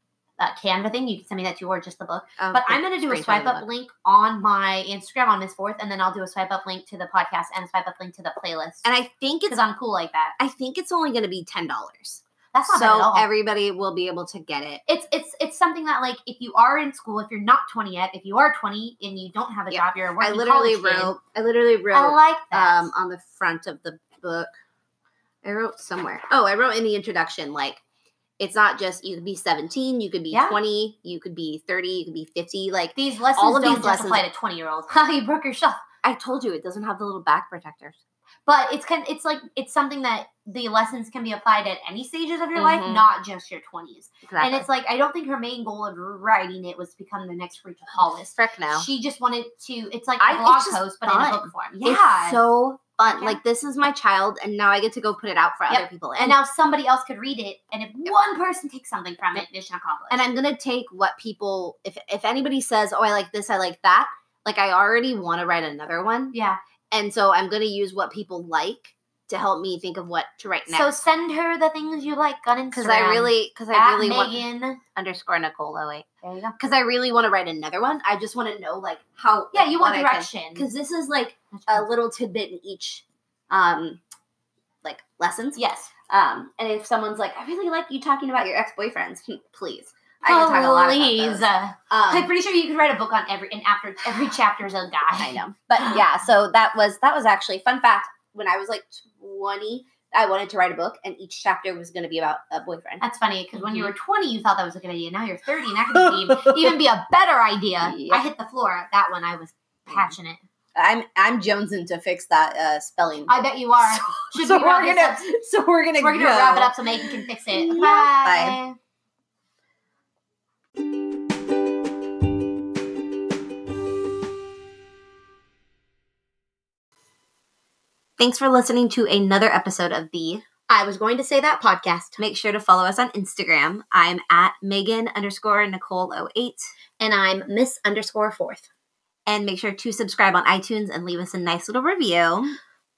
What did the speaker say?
uh, Canva thing, you can send me that too, or just the book. Oh, But yeah. I'm gonna do a screenshot swipe of the up book. link on my Instagram on Miss Fourth, and then I'll do a swipe up link to the podcast and a swipe up link to the playlist. and I think because it's I'm cool like that. I think it's only going to be ten dollars. That's not bad at So all. everybody will be able to get it. it's it's it's something that like if you are in school, if you're not 20 yet, if you are 20 and you don't have a Yeah. job, you're a I working literally college kid, wrote. I literally wrote. I like that. um, on the front of the book. I wrote somewhere. Oh, I wrote in the introduction, like, it's not just you could be 17, you could be Yeah. 20, you could be 30, you could be 50. Like, these lessons all of don't these just apply to lessons- 20 year olds. you broke your shelf. I told you it doesn't have the little back protectors. but it's kind it's like it's something that the lessons can be applied at any stages of your life Mhm. not just your 20s Exactly. and it's like i don't think her main goal of writing it was to become the next rachel hollis frick now. she just wanted to it's like a I- it's blog just post but in a fun. book form It's yeah so fun. Yeah. Like, this is my child, and now I get to go put it out for Yep. other people. and And, now somebody else could read it and if one person takes something from it mission accomplished and I'm going to take what people, if, if anybody says, oh, I like this, I like that, like, I already want to write another one. yeah And so I'm going to use what people like to help me think of what to write next. so send her the things you like on instagram because I really because I at really want megan underscore Nicole wait there you go because I really want to write another one. I just want to know like how yeah you want direction because this is like That's a fun. little tidbit in each um like lessons. yes Um, and if someone's like, I really like you talking about your ex boyfriends, please. I can talk a lot about Please. those. Um, I'm pretty sure you could write a book on every and after every chapter is a guy. I know, but yeah. So that was that was actually fun fact. When I was like twenty, I wanted to write a book, and each chapter was going to be about a boyfriend. That's funny because when you were Mm-hmm. 20, you thought that was a good idea. Now you're 30, and that could even, even be a better idea. Yeah. Mm. I hit the floor. That one, I was passionate. I'm I'm jonesing to fix that uh, spelling. I bet you are. Should we wrap this up? so we're gonna We're gonna wrap it up so Megan can fix it. Yeah. Bye. Thanks for listening to another episode of the I was going to say that podcast. Make sure to follow us on Instagram. I'm at Megan underscore Nicole 08. And I'm Miss underscore fourth. And make sure to subscribe on iTunes and leave us a nice little review.